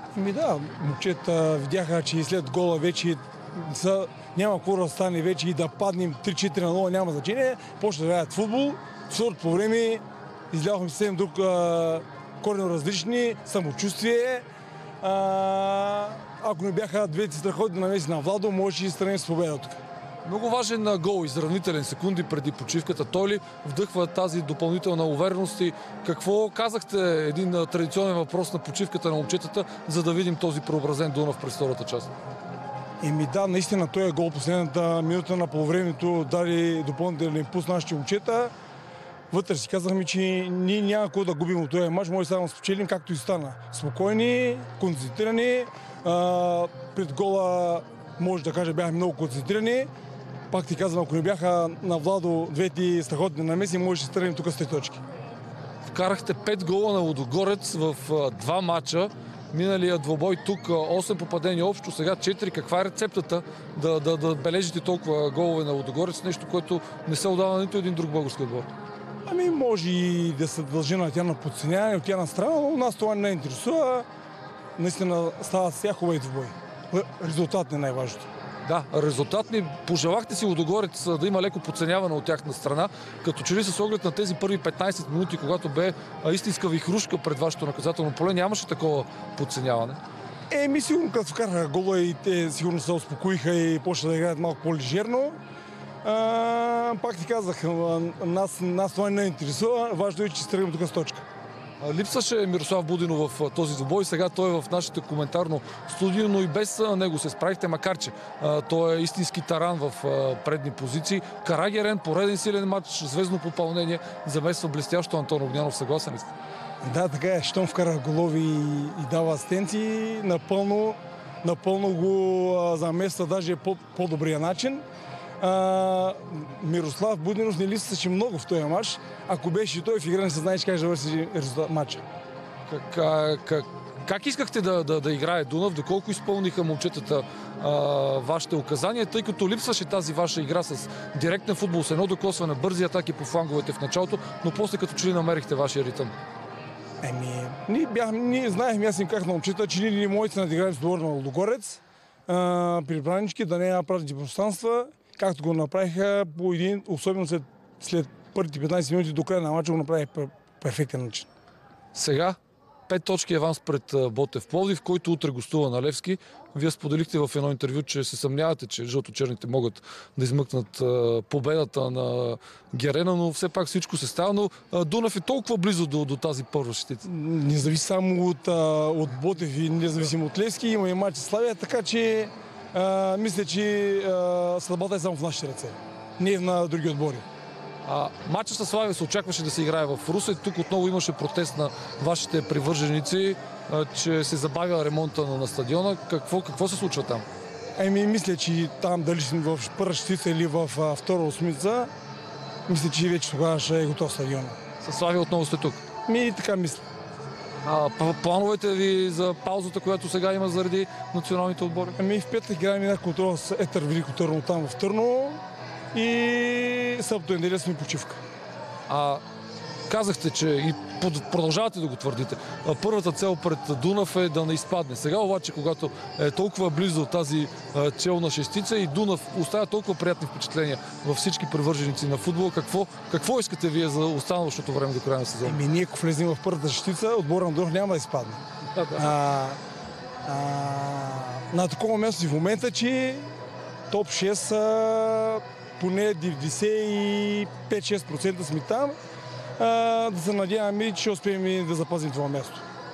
Ми да, момчета видяха, че и след гола вече са, няма какво да стане вече и да паднем 3-4 на 0, няма значение. Почна да играят футбол. Второто по време излязохме съвсем друг а, коренно различни, самочувствие. А, ако не бяха двете страхотни намеси на Владо, може и страни с победа тук. Много важен гол, изравнителен секунди преди почивката. Той ли вдъхва тази допълнителна увереност и какво казахте един традиционен въпрос на почивката на момчетата, за да видим този преобразен Дунав през втората част? Еми да, наистина той е гол последната минута на полувремето, даде допълнителен импулс на нашите момчета. Вътре си казахме, че ние няма какво да губим от този матч, може само спечелим както и стана. Спокойни, концентрирани, а, пред гола може да кажа бяхме много концентрирани. Пак ти казвам, ако не бяха на Владо двете страхотни намеси, може да тръгнем тук с тези точки. Вкарахте 5 гола на Лодогорец в два матча. Миналия двобой тук 8 попадения общо, сега 4. Каква е рецептата да, да, да бележите толкова голове на Лодогорец? Нещо, което не се отдава на нито един друг български отбор. Ами може и да се дължи на тя на подценяване от тяна страна, но нас това не интересува. Наистина стават сега хубави двубои. Резултат не е най-важното. Да, резултатни. Пожелахте си Лодогорец да има леко подценяване от тяхна страна, като че ли с оглед на тези първи 15 минути, когато бе истинска вихрушка пред вашето наказателно поле, нямаше такова подценяване. Еми, сигурно като вкараха гола и те сигурно се успокоиха и почнаха да играят малко по-лежерно. А, пак ти казах, нас, нас това не интересува. Важно е, че се тръгнем тук с точка. Липсваше Мирослав Будинов в този двубой. Сега той е в нашето коментарно студио, но и без него се справихте, макар че а, той е истински таран в а, предни позиции. Карагерен, пореден силен матч, звездно попълнение, замества блестящо Антон Огнянов. Съгласен ли сте? Да, така е. Щом вкара голови и, и дава асистенции, напълно, напълно го а, замества даже по, по-добрия начин. А, Мирослав Будинов не липсваше много в този матч. Ако беше той в игра, не се знае, че как ще върши резултат матча. Как, а, как, как искахте да, да, да играе Дунав? Доколко изпълниха момчетата а, вашите указания, тъй като липсваше тази ваша игра с директен футбол, с едно докосване, бързи атаки по фланговете в началото, но после като че ли намерихте вашия ритъм? Еми, ние, бяхме, ние знаехме, аз им казах на момчета, че ние можете да надиграем с на Лудогорец, при бранички, да не направите пространства, както го направиха по един, особено след, след първите 15 минути до края на матча го направиха по перфектен начин. Сега пет точки аванс пред Ботев Пловдив, който утре гостува на Левски. Вие споделихте в едно интервю, че се съмнявате, че жълто-черните могат да измъкнат победата на Герена, но все пак всичко се става. Но Дунав е толкова близо до, до тази първа щица. Не зависи само от, от Ботев и независимо от Левски, има и матч Славия, така че а, мисля, че а, съдбата е само в нашите ръце, не на други отбори. А, матча с Славия се очакваше да се играе в Русе. Тук отново имаше протест на вашите привърженици, а, че се забавя ремонта на, на стадиона. Какво, какво се случва там? Ами, мисля, че там дали сме в първа щица или в а, втора осмица, мисля, че вече тогава ще е готов стадион. С Славия отново сте тук. Ми така мисля. Плановете ви за паузата, която сега има заради националните отбори? Ами в петък играем една контрола с Етър Велико Търно там в Търно и събота неделя сме почивка. А, казахте, че и продължавате да го твърдите. Първата цел пред Дунав е да не изпадне. Сега обаче, когато е толкова близо тази челна шестица и Дунав оставя толкова приятни впечатления във всички привърженици на футбола, какво, какво искате вие за останалото време до края на сезона? Еми ние ако влезем в първата щица, отбора на Дунав няма да изпадне. А, а, на такова място и в момента, че топ 6 а, поне 95-6% сме там. Да се надяваме, че успеем и да запазим това място.